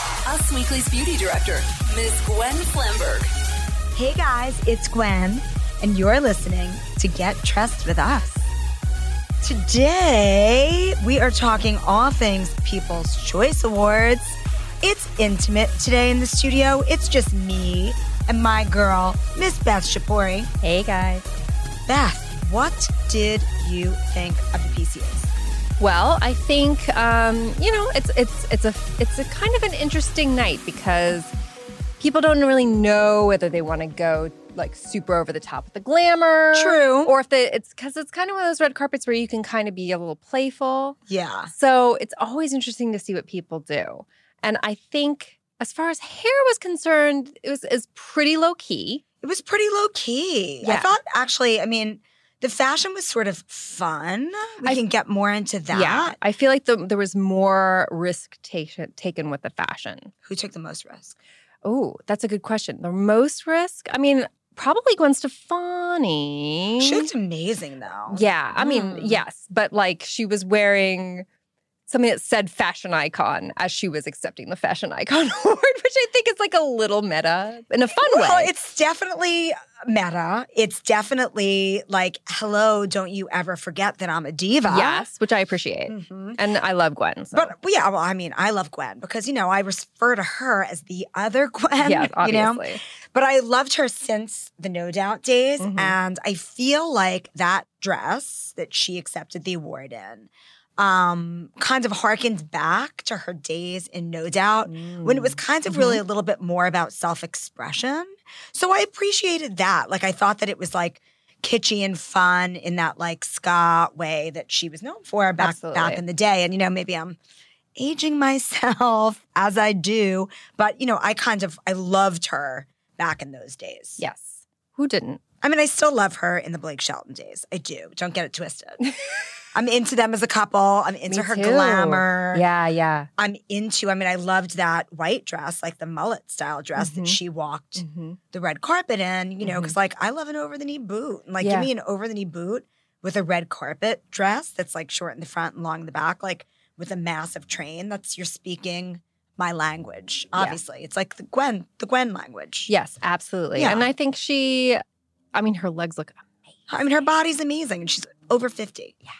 Us Weekly's beauty director, Ms. Gwen Flamberg. Hey guys, it's Gwen, and you're listening to Get Trust with Us. Today, we are talking all things People's Choice Awards. It's intimate today in the studio. It's just me and my girl, Miss Beth Shapori. Hey guys. Beth, what did you think of the PCAs? Well, I think um, you know it's it's it's a it's a kind of an interesting night because people don't really know whether they want to go like super over the top with the glamour, True. or if they it's because it's kind of one of those red carpets where you can kind of be a little playful. Yeah. So it's always interesting to see what people do, and I think as far as hair was concerned, it was is pretty low key. It was pretty low key. I Yeah. thought, actually, I mean, the fashion was sort of fun. We I- can get more into that. Yeah, I feel like the, there was more risk taken taken with the fashion. Who took the most risk? Oh, that's a good question. The most risk? I mean, probably Gwen Stefani. She looked amazing though. Yeah, I mean, Mm. yes, but like she was wearing something that said fashion icon as she was accepting the fashion icon award, which I think is like a little meta in a fun Well, way. it's definitely meta. It's definitely like, hello, don't you ever forget that I'm a diva. yes, which I appreciate. Mhm. And I love Gwen. So. But well, yeah, well, I mean, I love Gwen because, you know, I refer to her as the other Gwen. yeah, You know? obviously. But I loved her since the No Doubt days. Mhm. And I feel like that dress that she accepted the award in um, kind of harkened back to her days in No Doubt when Mm. it was kind of mm-hmm. really a little bit more about self expression. So I appreciated that. Like, I thought that it was like, Kitschy and fun in that like ska way that she was known for back back Absolutely. in the day. And you know, maybe I'm aging myself as I do, but you know, I kind of I loved her back in those days. yes. Who didn't? I mean, I still love her in the Blake Shelton days. I do. Don't get it twisted. I'm into them as a couple. I'm into Me her too. glamour. Yeah, yeah. I'm into, I mean, I loved that white dress, like the mullet style dress that Mhm. she walked Mhm. the red carpet in, you know, because like I love an over the knee boot. And like, give Mm-hmm. Yeah. me an over the knee boot with a red carpet dress that's like short in the front and long in the back, like with a massive train. That's you're speaking my language, Yeah. obviously. It's like the Gwen, the Gwen language. Yes, absolutely. Yeah. And I think she, I mean, her legs look I mean, her body's amazing and she's over 50. Yeah.